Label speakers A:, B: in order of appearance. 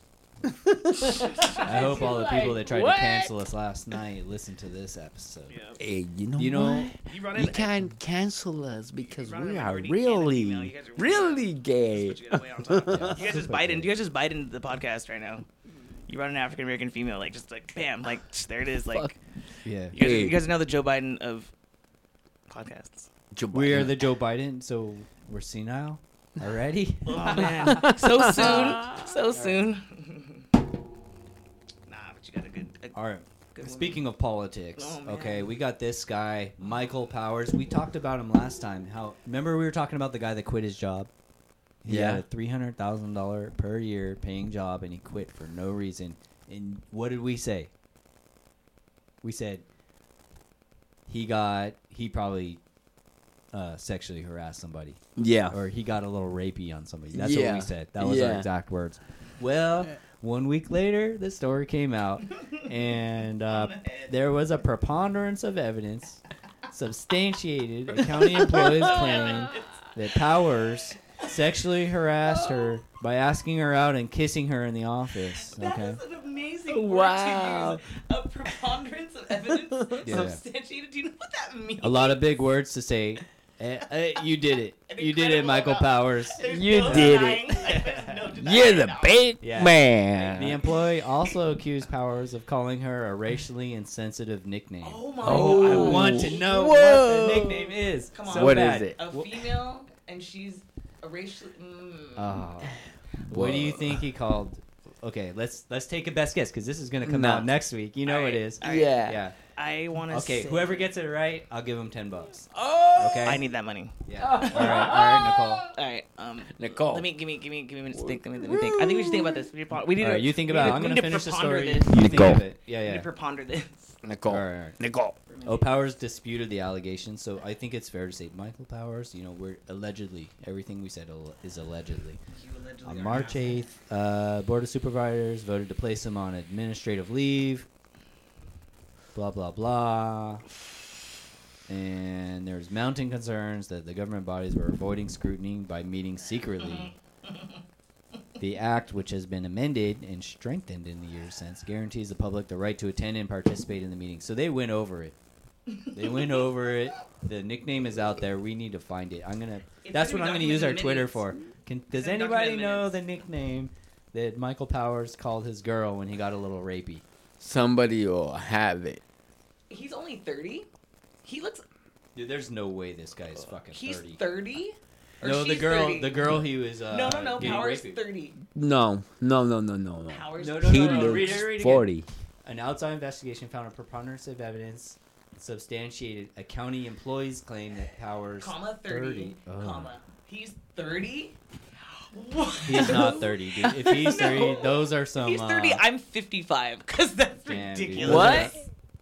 A: I hope all the
B: Like,
A: people that tried
B: what?
A: to cancel us last night listen to this episode.
C: yeah.
B: hey you know
A: You know,
B: what?
C: You run
B: You
C: in-
B: can't cancel us because
C: run
B: we
C: a
B: are
C: minority and an
B: really,
C: email. You guys are
B: really gay.
C: That's what you gotta lay on top. You
A: Yeah.
C: guys just
A: Super
C: bite in.
A: gay.
C: You guys just bite into the podcast right now. You run an African American female, like just like bam, like tsh, there it is.
B: Fuck.
C: Like
A: yeah.
C: you guys,
B: Hey.
C: you guys know the Joe Biden of podcasts.
A: We are the Joe Biden, so we're senile already.
C: Oh man, so soon, so soon. nah, but you got a good. A,
A: All right.
C: Good woman.
A: Speaking of politics,
C: Oh, man.
A: okay, we got this guy, Michael Powers. We talked about him last time. How remember we were talking about the guy that quit his job? He
B: Yeah.
A: had a three hundred thousand dollar per year paying job, and he quit for no reason. And what did we say? We said he got he probably uh, sexually harassed somebody,
B: yeah.
A: or he got a little rapey on somebody. That's what
B: Yeah.
A: we said. That was our
B: Yeah.
A: exact words. Well, one week later, the story came out, and uh, there was a preponderance of evidence substantiated a county employee's claim that Powers sexually harassed her by asking her out and kissing her in the office.
C: That
A: Okay.
C: is an amazing
B: Wow.
C: word to use. A preponderance of evidence
A: Yeah.
C: substantiated. Do you know what that means?
A: A lot of big words to say. Eh, eh, you did it.
C: An
A: You did it,
C: incredible
A: Michael
C: amount.
A: Powers.
C: There's
B: You
C: no
B: did
C: denying- there's no denying
B: You're the
C: that.
B: big
A: Yeah.
B: man.
A: The employee also accused Powers of calling her a racially insensitive nickname.
C: Oh my
A: I
B: Oh.
C: god.
A: want to know
B: Whoa.
A: what the nickname is.
C: Come on.
A: So
B: What is
A: bad.
B: it?
C: A female, and she's a racial. Mm.
A: Oh. What do you
B: Whoa.
A: think he called? Okay, let's let's take a best guess because this is gonna come
B: No.
A: out next week. You know
C: All
A: it
C: right.
A: is.
C: All right.
B: yeah.
A: Yeah.
C: I want to.
A: Okay. Whoever gets it right, I'll give him ten bucks.
B: Oh.
A: Okay.
C: I need that money.
A: Yeah. All right. All right, Nicole.
C: All right, um,
B: Nicole.
C: Let me give me give me give me a minute to think. Let me, let me think. I think we should think about this. We need to-
A: All right. You think
C: we need
A: about. it.
C: to-
A: I'm
C: we
A: gonna
C: need to
A: finish the
C: preponder
A: story.
C: This.
A: You think of
B: Nicole.
A: it. Yeah.
C: We need
A: Yeah.
C: to preponder this.
B: Nicole.
A: All right, all right.
B: Nicole.
A: O'Powers Oh, disputed the allegations, so I think it's fair to say Michael Powers. You know, we're allegedly everything we said al- is allegedly. On March eighth, uh, Board of Supervisors voted to place him on administrative leave. Blah blah blah. And there's mounting concerns that the government bodies were avoiding scrutiny by meeting secretly. The act, which has been amended and strengthened in the years since, guarantees the public the right to attend and participate in the meeting. So they went over it. They went over it. The nickname is out there. We need to find it. I'm gonna.
C: It's
A: that's
C: gonna
A: what I'm
C: be
A: gonna use our
C: documented
A: Twitter
C: minutes.
A: for. Can, does
C: gonna be
A: anybody
C: documented
A: know
C: minutes.
A: the nickname that Michael Powers called his girl when he got a little rapey?
B: Somebody will have it.
C: He's only 30? He looks.
A: Dude, there's no way this guy's fucking
C: He's
A: 30.
C: 30? Or
A: no, the
C: she's
A: girl,
C: 30?
A: the girl he was. Uh,
C: No, no, no.
A: getting
C: Powers
A: rapey.
C: 30.
B: No, no, no, no, no, no.
C: Powers
A: No, no,
B: He
A: no, no. Read
B: looks
A: it, read it again.
B: forty.
A: An outside investigation found a preponderance of evidence substantiated a county employee's claim that Powers
C: comma 30,
A: Oh.
C: comma. He's 30? What?
A: He's not 30, dude. If he's
C: No.
A: 30, those are some.
C: He's 30.
A: uh,
C: I'm 55 because that's
A: Damn, dude.
C: ridiculous.